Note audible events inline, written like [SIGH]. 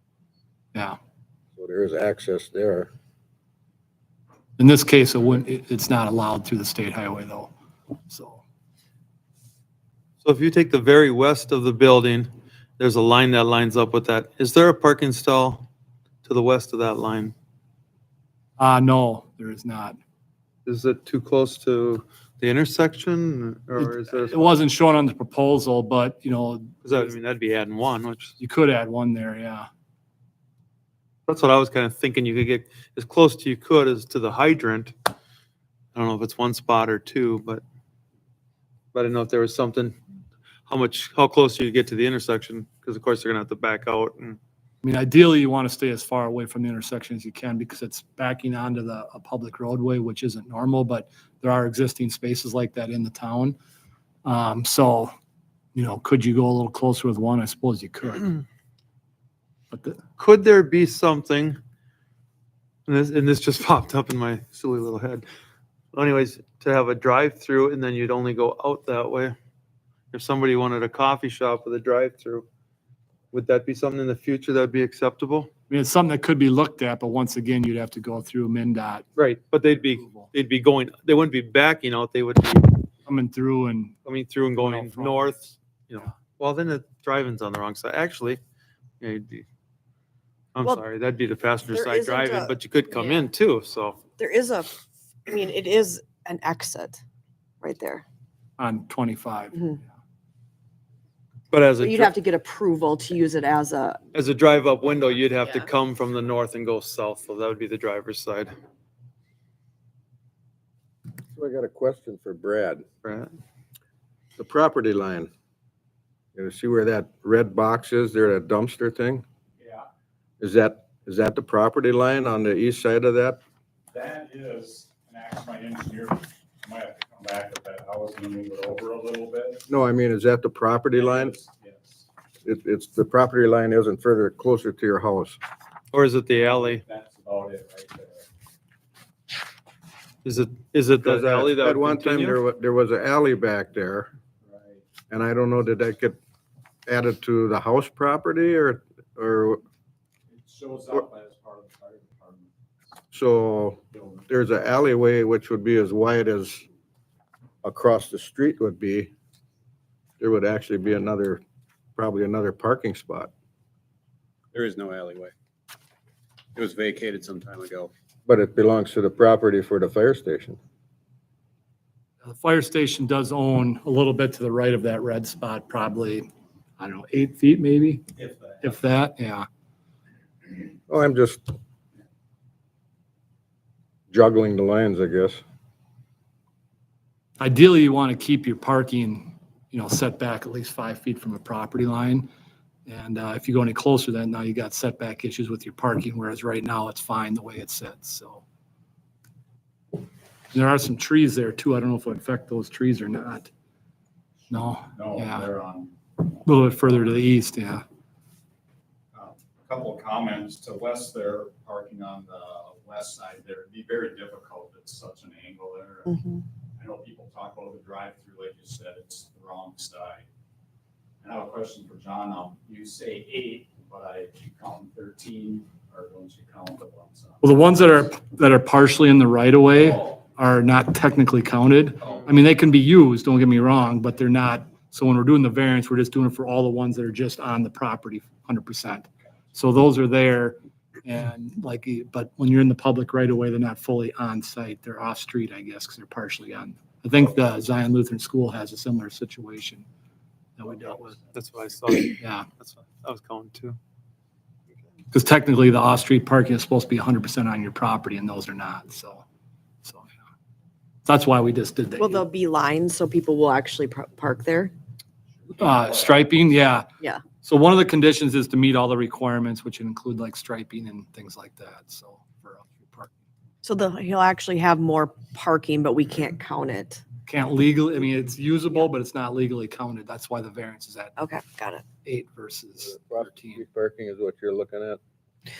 Yeah. So there is access there. In this case, it wouldn't, it, it's not allowed through the state highway though. So, So if you take the very west of the building, there's a line that lines up with that. Is there a parking stall to the west of that line? uh, no, there is not. Is it too close to the intersection or is there? uh, It wasn't shown on the proposal, but you know, 'cause I mean, that'd be adding one, which, you could add one there, yeah. that's what I was kind of thinking. You could get as close to you could as to the hydrant. I don't know if it's one spot or two, but, but I didn't know if there was something, how much, how close you get to the intersection? Because of course, they're gonna have to back out and. I mean, ideally, you want to stay as far away from the intersection as you can because it's backing onto the, a public roadway, which isn't normal, but there are existing spaces like that in the town. Um, so, you know, could you go a little closer with one? I suppose you could, but the, could there be something and this, and this just [LAUGHS] popped up in my silly little head anyways to have a drive-through and then you'd only go out that way if somebody wanted a coffee shop with a drive-through would that be something in the future that'd be acceptable I mean, it's something that could be looked at, but once again, you'd have to go through MinDOT. right but they'd be approval. they'd be going they wouldn't be backing out they would be Coming through and, coming through and Going out going front. north you Yeah. know well then the driving's on the wrong side actually yeah, you'd be, i'm Well, sorry that'd be the passenger there side isn't driving a- but you could come yeah. in too so There is a, I mean, it is an exit right there. on 25. Mhm. but as a But you'd dri- have to get approval to use it as a, As a drive-up window, you'd have to Yeah. come from the north and go south, so that would be the driver's side, So I got a question for Brad. right? The property line. You know, see where that red box is there, that dumpster thing? Yeah, Is that, is that the property line on the east side of that? that is, and ask my engineer, I might have to come back with that, I was gonna move it over a little bit. No, I mean, is that the property line? Yes, It, it's, the property line isn't further closer to your house. Or is it the alley? that's about it right there. Is it, is it Because the at- alley that At one would time, there continue? was, there was an alley back there, Right. and I don't know, did that get added to the house property or, or, It shows up as part of the fire department so building. there's an alleyway which would be as wide as across the street would be. There would actually be another, probably another parking spot. There is no alleyway. It was vacated some time ago. But it belongs to the property for the fire station. The fire station does own a little bit to the right of that red spot, probably, I don't know, eight feet maybe, If that. if that, yeah. Oh, I'm just juggling the lines, I guess. Ideally, you want to keep your parking, you know, set back at least five feet from the property line. And uh, if you go any closer, then now you got setback issues with your parking, whereas right now it's fine the way it sits, so. There are some trees there too. I don't know if it would affect those trees or not. No, No, Yeah. they're on, a little bit further to the east, yeah. Uh, a couple of comments to Wes there, parking on the west side there, it'd be very difficult, it's such an angle there. I know people talk about the drive-through, like you said, it's the wrong side. And I have a question for John now. You say eight, but I you count thirteen, or don't you count the ones on? Well, the ones that are, that are partially in the right of way Oh, are not technically counted. oh, I mean, they can be used, don't get me wrong, but they're not, so when we're doing the variance, we're just doing it for all the ones that are just on the property, hundred percent. So those are there, and like, but when you're in the public right away, they're not fully on site, they're off-street, I guess, because they're partially on. I think the Zion Lutheran School has a similar situation that we dealt with, That's what I saw. yeah. That's what I was going to. Because technically, the off-street parking is supposed to be hundred percent on your property, and those are not, so, so, yeah. That's why we just did that. well, there'll be lines, so people will actually par- park there. Uh, striping, yeah. Yeah. So one of the conditions is to meet all the requirements, which include like striping and things like that, so. for off-street parking. So the, he'll actually have more parking, but we can't count it. Can't legally, I mean, it's usable, but it's not legally counted. That's why the variance is at Okay, got it. eight versus Property thirteen. Parking is what you're looking at?